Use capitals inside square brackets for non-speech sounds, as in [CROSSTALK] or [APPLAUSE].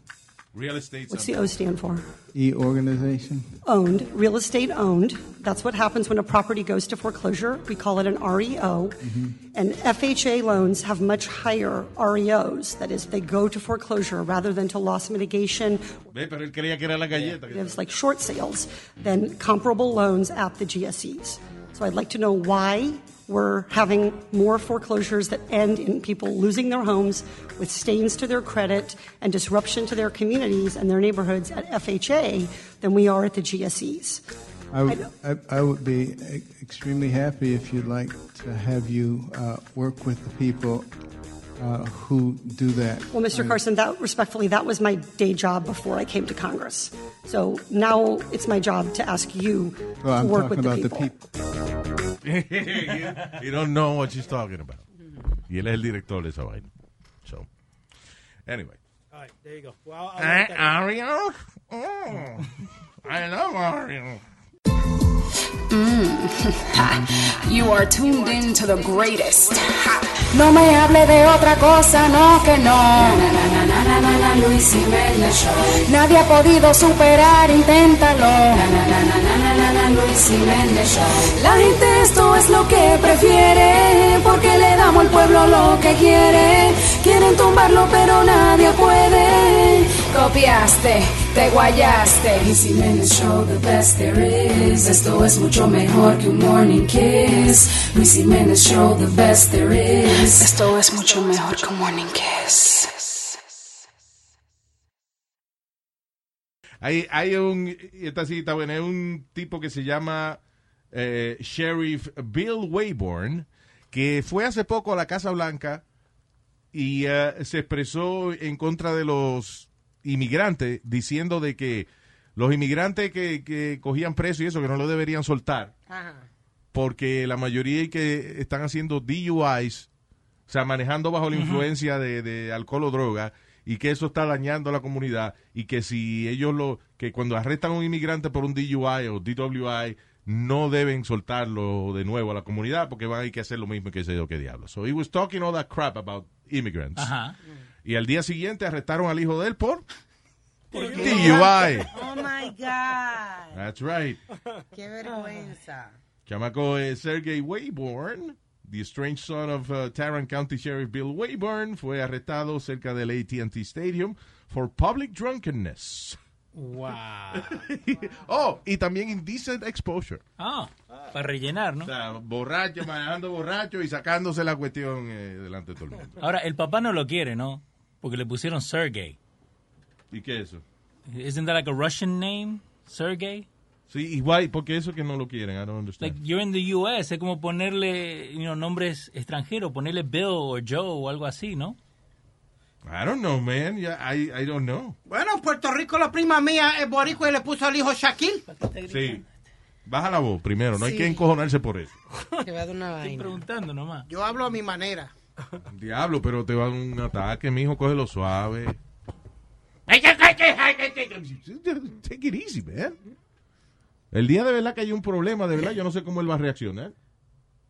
Real estate. What's the O stand for? E organization. Owned. Real estate owned. That's what happens when a property goes to foreclosure. We call it an REO. E And FHA loans have much higher REOs. That is, they go to foreclosure rather than to loss mitigation Ve, pero él creía que era la galleta. It's like short sales than comparable loans at the GSEs. So I'd like to know why we're having more foreclosures that end in people losing their homes with stains to their credit and disruption to their communities and their neighborhoods at FHA than we are at the GSEs. I would- I- I would be e- extremely happy if you'd like to have you uh, work with the people uh, who do that. Well, Mr. Carson, that respectfully, that was my day job before I came to Congress. So now it's my job to ask you Well, to I'm work with talking the about the people. people. you don't know what she's talking about. Y él es el director de esa vaina. So, anyway. All right, there you go. Well, I'll- Eh, I'll- Oreo? Mm. I love Oreo. Mm. You are tuned in to the greatest. No me hable de otra cosa, no que no. Na, na, na, na, na, na, na, Luis Jiménez Show. Nadie ha podido superar, inténtalo. Na, na, na, na, na, na, na, na, Luis Jiménez Show. La gente esto es lo que prefiere, porque le damos al pueblo lo que quiere. Quieren tumbarlo, pero nadie puede. Copiaste, te guayaste. Luis Jiménez Show, the best there is. Esto es mucho mejor que un morning kiss. Luis Jiménez Show, the best there is. Esto es mucho mejor que un morning kiss. Hay, hay un, y esta cita, bueno, hay un tipo que se llama eh, Sheriff Bill Wayborn, que fue hace poco a la Casa Blanca y eh, se expresó en contra de los inmigrantes, diciendo de que los inmigrantes que, que cogían preso y eso, que no lo deberían soltar, porque la mayoría que están haciendo DUIs, o sea, manejando bajo la influencia de, de alcohol o droga, y que eso está dañando a la comunidad, y que si ellos lo, que cuando arrestan a un inmigrante por un DUI o DWI, no deben soltarlo de nuevo a la comunidad porque van a ir que hacer lo mismo que se yo que diablo. So he was talking all that crap about immigrants. Ajá. Y al día siguiente arrestaron al hijo de él por DUI. Oh my God. That's right. Qué vergüenza. Chamaco eh, Sergey Wayborn, the strange son of uh, Tarrant County Sheriff Bill Wayborn, fue arrestado cerca del AT&T Stadium for public drunkenness. [LAUGHS] Wow. Oh, y también indecent exposure. Ah, para rellenar, ¿no? O sea, borracho, manejando borracho y sacándose la cuestión eh, delante de todo el mundo. Ahora, el papá no lo quiere, ¿no? Porque le pusieron Sergey. ¿Y qué es eso? Isn't that like a Russian name? Sergey? Sí, igual, porque eso que no lo quieren, I don't understand. Like, you're in the U.S., es como ponerle you know, nombres extranjeros, ponerle Bill o Joe o algo así, ¿no? I don't know, man. Yeah, I, I don't know. Bueno, en Puerto Rico la prima mía es boricua y le puso al hijo Shaquille. Sí. Baja la voz primero, no hay que encojonarse por eso. Te va a dar una vaina. Estoy preguntando nomás. Yo hablo a mi manera. Diablo, pero te va a dar un ataque, mijo, cógelo suave. Take it easy, man. El día de verdad que hay un problema, de verdad, yo no sé cómo él va a reaccionar.